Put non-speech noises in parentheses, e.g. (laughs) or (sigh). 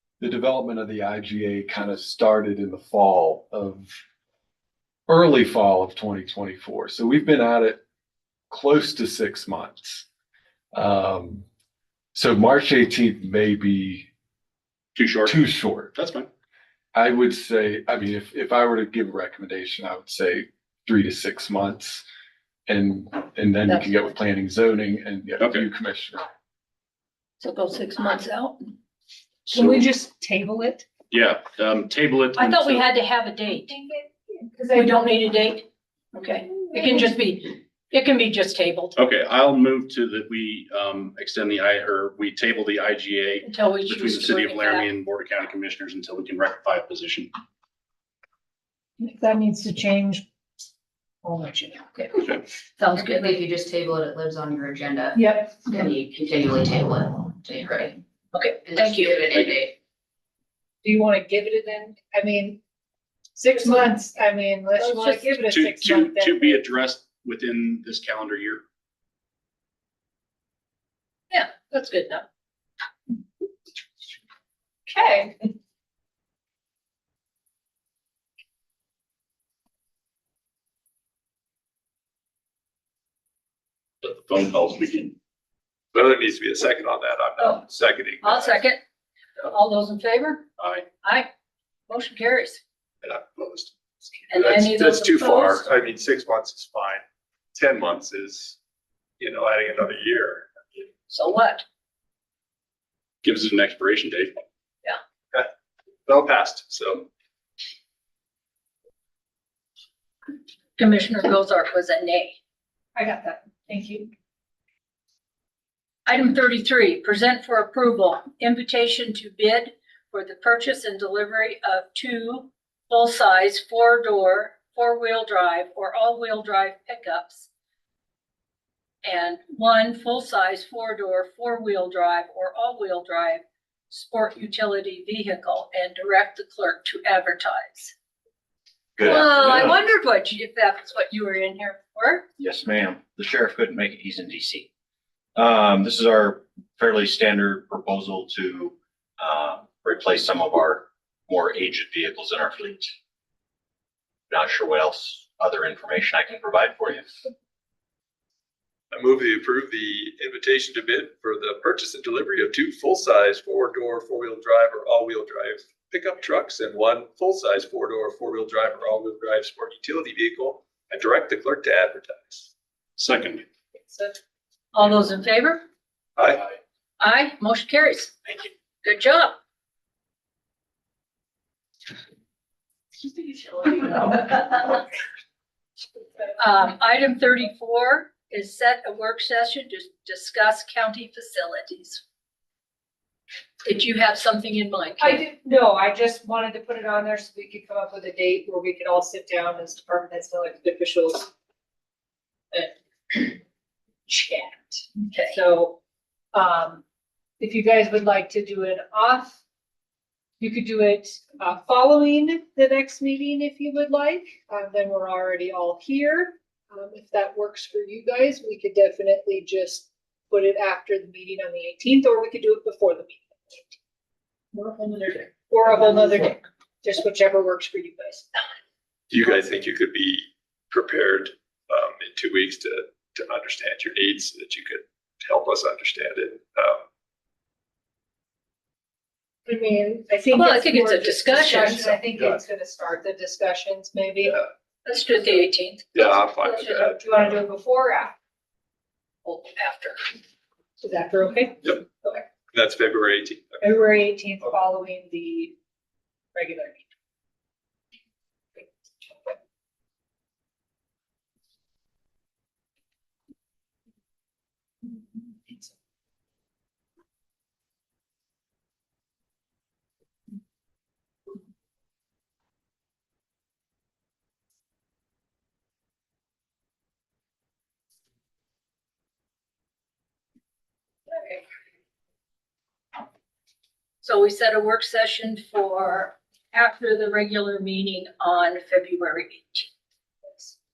the development of the IGA kind of started in the fall of early fall of twenty twenty-four. So we've been at it close to six months. Um, so March eighteenth may be Too short. too short. That's fine. I would say, I mean, if, if I were to give a recommendation, I would say three to six months. And, and then you can get with planning zoning and get with Okay. you commissioner. So go six months out. Can So, we just table it? yeah, um, table it. I thought we until- had to have a date. Cause We don't need a date? Okay, it can just be, it can be just tabled Okay, I'll move to that we, um, extend the I, or we table the IGA until we between the choose to city bring of it back. Laramie and Board of County Commissioners until we can rectify a position. If that needs to change, I'll let you know. Sounds good. If you just table it, it lives on your agenda Yep. and you continually table it till you're ready. Okay, And thank just you. Give it a date. Do you wanna give it an, I mean, six months, I mean, unless you wanna Let's give it a To, six to, month. to be addressed within this calendar year. That's good enough. Okay. But the phone calls begin. But there needs to be a second on that. I'm not seconding. Oh, I'll second. All those in favor? Aye. Aye. Motion carries. And I'm opposed. And That's- any of those That's too opposed? far. I mean, six months is fine. Ten months is, you know, adding another year. So what? Gives it an expiration date. Well passed, so. Commissioner Gozart was a nay. I got that, thank you. Item thirty-three, present for approval, invitation to bid for the purchase and delivery of two full-size four-door, four-wheel drive or all-wheel drive pickups and one full-size four-door, four-wheel drive or all-wheel drive sport utility vehicle and direct the clerk to advertise. Good Well, I afternoon. wondered what, you- if that's what you were in here for. Yes, ma'am. The sheriff couldn't make it. He's in DC. Um, this is our fairly standard proposal to, um, replace some of our more aged vehicles in our fleet. Not sure what else, other information I can provide for you. I move to approve the invitation to bid for the purchase and delivery of two full-size four-door, four-wheel drive or all-wheel drive pickup trucks and one full-size four-door, four-wheel drive or all-wheel drive sport utility vehicle and direct the clerk to advertise. Second. All those in favor? Aye. Aye, motion carries. Thank you. Good job. (laughs) Um, item thirty-four is set a work session to discuss county facilities. Did you have something in mind? I Kate? did, no, I just wanted to put it on there so we could come up with a date where we could all sit down as department heads and elected officials and (clears throat) chat. Okay. So, um, if you guys would like to do an off, you could do it, uh, following the next meeting if you would like. Um, then we're already all here. Um, if that works for you guys, we could definitely just put it after the meeting on the eighteenth, or we could do it before the meeting. Or a whole nother day. Or a whole nother day, just whichever works for you guys. Do you guys think you could be prepared um, in two weeks to, to understand your needs, so that you could help us understand it? Um, I mean, I think. Well, I think it's more a just discussion, I think yeah. it's gonna start the discussions maybe. Yeah. Let's do the eighteenth Yeah, I'm fine Do with you that. wanna do it before or after? after. Is that for okay? That's February eighteenth. February eighteenth following the regular meeting. So we set a work session for after the regular meeting on February eighteenth. Is